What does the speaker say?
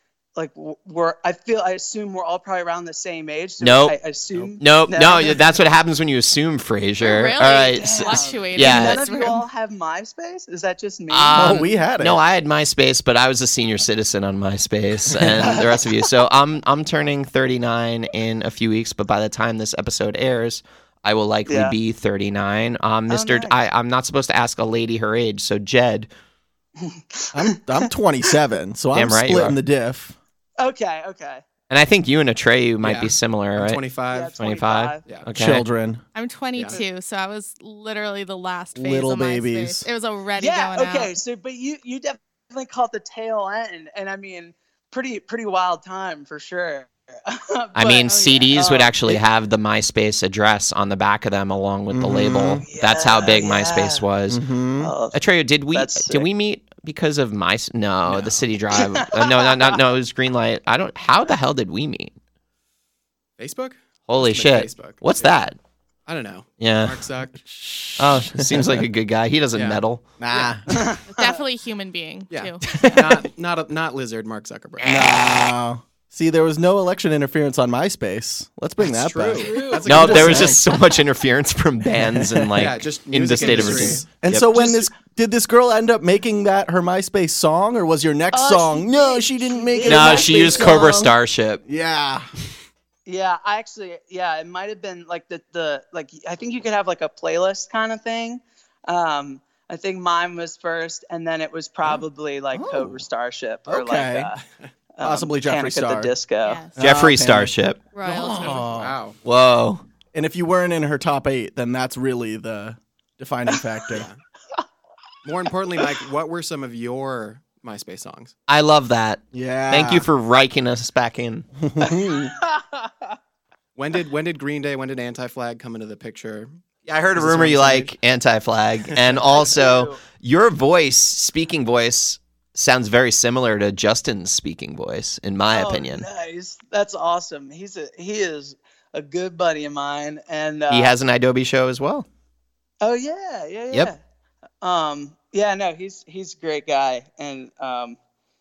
like we're I feel I assume we're all probably around the same age. So Nope. I, I assume Nope, No. no, that's what happens when you assume Frazier. Really All right. so- fluctuating. yeah. None this of you all have MySpace? Is that just me? Um, oh, we had it. No, I had MySpace, but I was a senior citizen on MySpace, and the rest of you. So I'm I'm turning 39 in a few weeks, but by the time this episode airs, I will likely Yeah. be 39. Um, Oh, Mister, nice. I I'm not supposed to ask a lady her age, so Jed. I'm I'm 27, so I'm right splitting the diff. Okay, okay. And I think you and Atreyu might Yeah. be similar, I'm right? 25. Yeah, 25. 25. Yeah. Okay. Children. I'm 22, so I was literally the last phase Little of MySpace. babies. It was already Yeah, going okay. out. So but you you definitely caught the tail end and I mean pretty pretty wild time for sure. I mean, yeah. CDs would Um, actually have the MySpace address on the back of them along with the Mhm. label. That's how big yeah. MySpace was. hmm Oh, Atreyu, did we That's did sick. we meet because of my no, No. the City Drive? uh, no, no, no, no, it was green light. I don't. How the hell did we meet? Facebook? Holy Must shit! Facebook. What's Yeah. that? I don't know. Yeah. Mark Zuck. Oh, seems like a good guy. He doesn't Yeah. meddle. Nah. Definitely a human being, Yeah. too. not not a, not lizard. Mark Zuckerberg. no. See, there was no election interference on MySpace. Let's bring That's that true. back. That's No, there was just so much interference from bands and like Yeah, just in the music state of. Virginia. And Yep. so when Just- this did this girl end up making that her MySpace song, or was your next Uh, song? she no, she didn't make it. did. a no, she MySpace used Cobra. Starship. Yeah. Yeah, I actually, yeah, it might have been like the the like I think you could have like a playlist kind of thing. Um, I think mine was first, and then it was probably like Oh. Cobra Starship or Okay. like uh, Possibly um, Jeffree Panic Star. at the Disco. Yes. Jeffrey Oh, Starship. Royalty. Oh. Wow. Whoa. And if you weren't in her top eight, then that's really the defining factor. More importantly, Mike, what were some of your MySpace songs? I love that. yeah. Thank you for riking us back in. When did when did Green Day, when did Anti Flag come into the picture? Yeah, I heard a Is this rumor you I'm like anti-flag, and also your voice, speaking voice, sounds very similar to Justin's speaking voice, in my Oh, opinion. Nice. That's awesome. He's a he is a good buddy of mine, and uh, He has an Adobe show as well. Oh yeah, yeah, yeah. Yep. Um, yeah, no, he's he's a great guy, and um,